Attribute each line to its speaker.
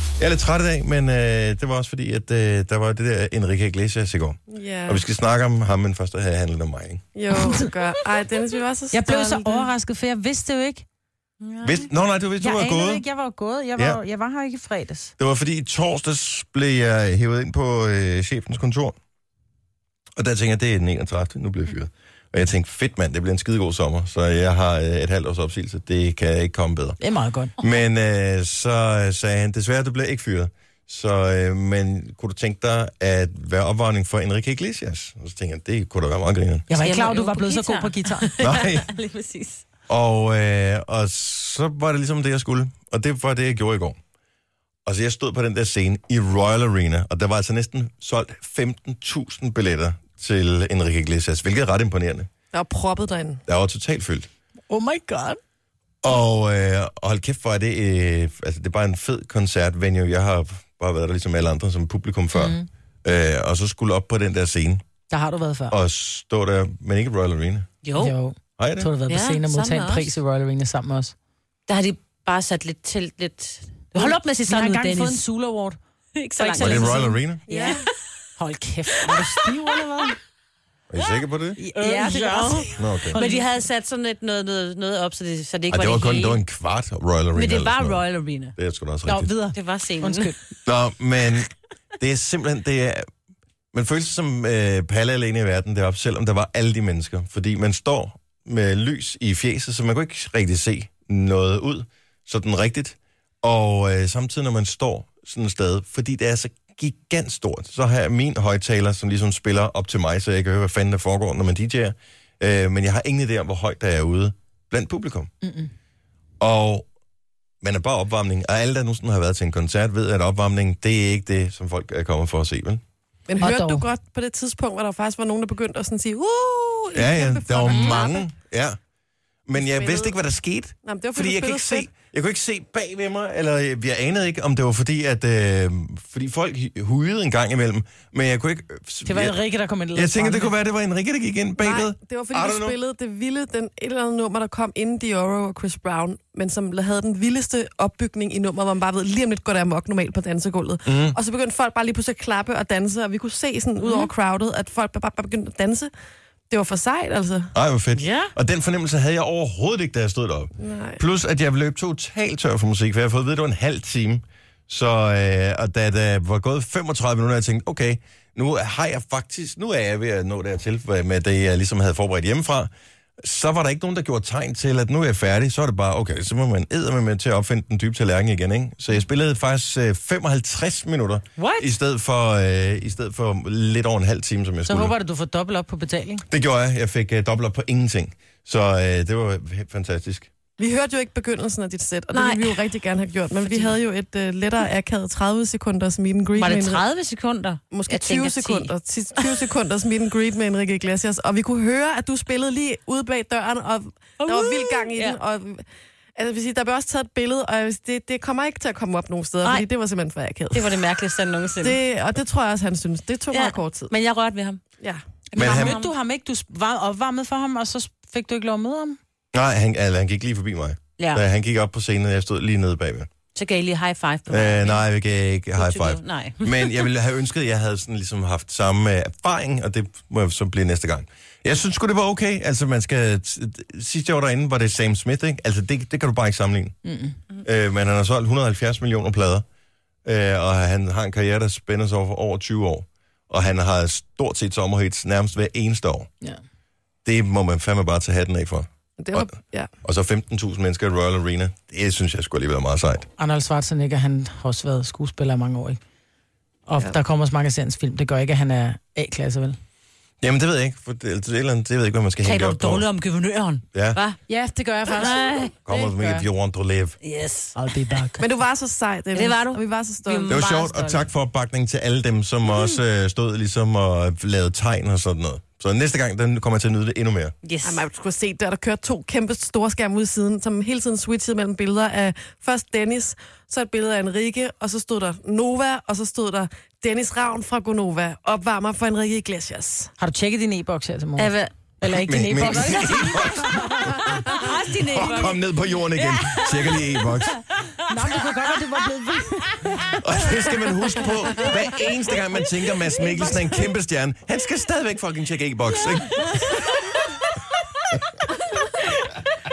Speaker 1: Jeg er lidt træt i dag, men øh, det var også fordi, at øh, der var det der Enrique Iglesias i går.
Speaker 2: Ja.
Speaker 1: Og vi skal snakke om ham, men først skal det handle om mig. Ikke?
Speaker 2: Jo, det gør. Ej, Dennis, vi var så
Speaker 3: Jeg blev så
Speaker 2: stolte.
Speaker 3: overrasket, for jeg vidste det jo ikke.
Speaker 1: Hvis, nå nej, du vidste, du
Speaker 3: jeg
Speaker 1: var
Speaker 3: anede
Speaker 1: gået.
Speaker 3: ikke, jeg var jo gået. Jeg var,
Speaker 1: Ja.
Speaker 3: ja. jeg var her ikke i fredags.
Speaker 1: Det var fordi, i torsdags blev jeg hævet ind på øh, chefens kontor. Og der tænkte jeg, det er den 31. Nu bliver jeg fyret. Og jeg tænkte, fedt mand, det bliver en skidegod sommer. Så jeg har øh, et halvt års opsigelse. Det kan ikke komme bedre.
Speaker 3: Det er meget godt.
Speaker 1: Men øh, så øh, sagde han, desværre, du bliver ikke fyret. Så, øh, men kunne du tænke dig at være opvarmning for Enrique Iglesias? Og så tænkte jeg, det kunne da være meget griner.
Speaker 3: Jeg var
Speaker 2: Skal
Speaker 3: ikke klar,
Speaker 2: jeg
Speaker 3: over, du
Speaker 2: øve
Speaker 3: var
Speaker 2: på
Speaker 3: blevet så god
Speaker 2: guitar?
Speaker 3: på guitar.
Speaker 1: Nej.
Speaker 2: Lige præcis.
Speaker 1: Og, øh, og så var det ligesom det, jeg skulle. Og det var det, jeg gjorde i går. Og så jeg stod på den der scene i Royal Arena, og der var altså næsten solgt 15.000 billetter til Enrique Iglesias, hvilket er ret imponerende.
Speaker 2: Der var proppet derinde.
Speaker 1: Der var totalt fyldt.
Speaker 3: oh my god.
Speaker 1: Og, øh, og hold kæft, hvor er det... Øh, altså, det er bare en fed koncertvenue. Jeg har bare været der ligesom alle andre som publikum før. Mm. Øh, og så skulle op på den der scene
Speaker 3: Der har du været før.
Speaker 1: og stå der, men ikke Royal Arena.
Speaker 4: Jo, jo.
Speaker 3: Jo.
Speaker 1: Har jeg
Speaker 3: Jeg tror,
Speaker 1: det?
Speaker 3: du har været på
Speaker 4: Ja,
Speaker 3: scenen og
Speaker 4: sammen
Speaker 3: modtaget
Speaker 4: med
Speaker 3: en
Speaker 4: os.
Speaker 3: pris i Royal Arena sammen med os.
Speaker 4: der har de bare sat lidt til lidt... Hold op med at sige sådan ud, Dennis.
Speaker 3: Sula Award.
Speaker 4: Ikke så
Speaker 3: Var
Speaker 4: langt.
Speaker 1: Var
Speaker 3: Så
Speaker 1: det
Speaker 3: længe
Speaker 1: Royal Arena?
Speaker 4: Ja.
Speaker 3: Hold kæft, var du stiv eller hvad?
Speaker 1: Er I sikker på det?
Speaker 4: ja, det var også.
Speaker 1: Nå, okay.
Speaker 4: Men de havde sat sådan et noget, noget, noget op, så det, så det ikke
Speaker 1: Ej, det
Speaker 4: var
Speaker 1: var
Speaker 4: det
Speaker 1: kun
Speaker 4: hele.
Speaker 1: det var en kvart Royal Arena.
Speaker 4: Men det
Speaker 1: eller
Speaker 4: var
Speaker 1: sådan noget.
Speaker 4: Royal Arena.
Speaker 1: Det er sgu da også
Speaker 3: Nå,
Speaker 1: rigtigt.
Speaker 3: videre.
Speaker 4: Det var scenen.
Speaker 3: Undskyld.
Speaker 1: Nå, men det er simpelthen, det er, man føler sig som øh, palle alene i verden deroppe, selvom der var alle de mennesker. Fordi man står med lys i fjeset, så man kunne ikke rigtig se noget ud sådan rigtigt. Og øh, samtidig, når man står sådan et sted, fordi det er så gigantstort, så har jeg min højtaler, som ligesom spiller op til mig, så jeg kan høre, hvad fanden der foregår, når man DJ'er. Øh, men jeg har ingen idé om, hvor højt der er ude blandt publikum. Mm-mm. Og man er bare opvarmning, og alle, der nu sådan har været til en koncert, ved, at opvarmning, det er ikke det, som folk er kommet for at se, vel?
Speaker 2: Men
Speaker 3: Og
Speaker 2: hørte
Speaker 3: dog.
Speaker 2: du godt på det tidspunkt, hvor der faktisk var nogen, der begyndte at sådan sige, uh, i
Speaker 1: Ja, ja,
Speaker 2: kæmpe
Speaker 1: der var
Speaker 2: flot.
Speaker 1: mange, ja. Men jeg vidste
Speaker 2: spillede.
Speaker 1: ikke, hvad der skete,
Speaker 2: Nej, men det var,
Speaker 1: fordi
Speaker 2: du
Speaker 1: jeg, kan ikke
Speaker 2: spillede
Speaker 1: se, jeg kunne ikke se bag ved mig, eller øh, jeg anede ikke, om det var fordi, at øh, fordi folk hujede en gang imellem, men jeg kunne ikke...
Speaker 3: Det var
Speaker 1: jeg,
Speaker 3: Enrique, der kom ind.
Speaker 1: jeg tænker, det kunne være, at det var Enrique, der gik ind
Speaker 2: fedt.
Speaker 1: bagved.
Speaker 2: Nej, det var
Speaker 1: I
Speaker 2: fordi,
Speaker 1: don't
Speaker 2: du
Speaker 1: know.
Speaker 2: spillede det vilde, den et eller andet nummer, der kom inden Dioro og Chris Brown, men som havde den vildeste opbygning i nummeret, hvor man bare ved, lige om lidt går der amok normalt på dansegulvet.
Speaker 1: Mhm.
Speaker 2: Mm. Og så begyndte folk bare lige pludselig at klappe og danse, og vi kunne se sådan ud
Speaker 3: Mhm.
Speaker 2: over crowdet, at folk bare, bare begyndte at danse. Det var for sejt, altså.
Speaker 1: Ej, hvor fedt.
Speaker 4: Ja.
Speaker 1: Og den fornemmelse havde jeg overhovedet ikke, da jeg stod deroppe.
Speaker 2: Nej.
Speaker 1: Plus, at jeg løb totalt tør for musik, for jeg havde fået at vide, at det var en halv time. Så øh, og da der var gået 35 minutter, jeg tænkte, okay, nu har jeg faktisk, nu er jeg ved at nå dertil for- med det, jeg ligesom havde forberedt hjemmefra. Så var der ikke nogen, der gjorde tegn til, at nu er jeg færdig. Så er det bare, okay, så må man æde med til at opfinde den dybe tallerken igen, ikke? Så jeg spillede faktisk øh, 55 minutter,
Speaker 3: What?
Speaker 1: i stedet, for, øh, i stedet for lidt over en halv time, som jeg
Speaker 3: Så
Speaker 1: skulle.
Speaker 3: håber jeg, at du får dobbelt op på betaling.
Speaker 1: Det gjorde jeg. Jeg fik øh, dobbelt op på ingenting. Så øh, det var helt fantastisk.
Speaker 2: Vi hørte jo ikke begyndelsen af dit sæt, og Nej.
Speaker 4: Nej.
Speaker 2: det ville vi jo rigtig gerne have gjort, men Fordi... vi havde jo et uh, lettere akavet 30 sekunders meet and greet.
Speaker 4: Var det
Speaker 2: med en-
Speaker 4: 30 sekunder?
Speaker 2: øh, Måske
Speaker 4: Jeg
Speaker 2: 20
Speaker 4: tænker 10.
Speaker 2: sekunder, 10, 20 sekunders meet and greet med Enrique Iglesias, og vi kunne høre, at du spillede lige ude bag døren, og der var vild gang i
Speaker 4: Ja.
Speaker 2: den, og altså, jeg vil sige, der blev også taget et billede, og jeg vil sige, det, det kommer ikke til at komme op nogen steder,
Speaker 4: Nej.
Speaker 2: fordi det var simpelthen for akavet.
Speaker 4: Det var det mærkeligste, han nogensinde.
Speaker 2: Det, og det tror jeg også, han synes. Det tog ja. meget kort tid.
Speaker 4: Men jeg rørte ved ham.
Speaker 2: Ja.
Speaker 1: Men
Speaker 3: Men
Speaker 1: han-
Speaker 3: han... mødte du ham ikke? Du var opvarmet for ham, og så fik du ikke lov at møde ham?
Speaker 1: Nej, han, altså, han gik lige forbi mig.
Speaker 4: Ja.
Speaker 1: Da han gik op på scenen, og jeg stod lige nede bagved.
Speaker 4: Så gav jeg lige high five på
Speaker 1: Øh, nej, jeg gav ikke high
Speaker 4: YouTube.
Speaker 1: five.
Speaker 4: Nej.
Speaker 1: Men jeg ville have ønsket, at jeg havde sådan ligesom haft samme øh, erfaring, og det må jeg så blive næste gang. Jeg synes sgu, det var okay. Altså, man skal... Sidste år derinde var det Sam Smith, ikke? Altså, det, det kan du bare ikke sammenligne. Mm-hmm. Øh, men han har solgt 170 millioner plader, øh, og han har en karriere, der spænder sig over, over 20 år. Og han har stort set sommerhits nærmest hver eneste år.
Speaker 3: Ja.
Speaker 1: Det må man fandme bare tage hatten af for.
Speaker 2: Det var, ja.
Speaker 1: Og så 15.000 mennesker i Royal Arena. Det synes jeg skulle alligevel er meget sejt.
Speaker 3: Arnold Schwarzenegger, han har også været skuespiller i mange år, ikke? Og ja. der kommer også mange af seriens film. Det gør ikke, at han er A-klasse, vel?
Speaker 1: Jamen, det ved jeg ikke. For det, det, er et eller andet, det ved jeg ikke, hvad man skal hænge
Speaker 4: Taler
Speaker 1: det
Speaker 4: du
Speaker 1: op på.
Speaker 4: dårligt om guvernøren?
Speaker 1: Ja,
Speaker 4: Hvad?
Speaker 3: Ja, det gør jeg faktisk.
Speaker 4: Nej.
Speaker 1: kommer du med, if you want to live.
Speaker 4: Yes.
Speaker 3: I'll be back.
Speaker 2: Men du var så sej, Dennis.
Speaker 4: Det var du.
Speaker 2: Og vi var så
Speaker 4: Vi
Speaker 2: stolte.
Speaker 1: Det var
Speaker 4: Meget
Speaker 1: sjovt, og
Speaker 4: stolt.
Speaker 1: tak for opbakningen til alle dem, som
Speaker 3: Mhm.
Speaker 1: også øh, stod ligesom og lavede tegn og sådan noget. Så næste gang, den kommer jeg til at nyde det endnu mere.
Speaker 4: Yes.
Speaker 2: Ej, man skulle have set der, der kørte to kæmpe store skærme ud i siden, som hele tiden switchede mellem billeder af først Dennis, så et billede af Enrique, og så stod der Nova, og så stod der Dennis Ravn fra Gonova, opvarmer for Enrique Iglesias.
Speaker 3: Har du tjekket din e-boks her til morgen?
Speaker 4: Ava,
Speaker 3: Eller ikke din
Speaker 1: Men- men-
Speaker 3: e-boks.
Speaker 4: Også din
Speaker 1: Og kom ned på jorden igen. Cirka lige e-boks.
Speaker 3: Nå, det kunne godt være, det var blevet vildt.
Speaker 1: Og det skal man huske på. Hver eneste gang, man tænker, Mads Mikkelsen er en kæmpe stjerne, han skal stadigvæk fucking tjekke e-boks, ikke?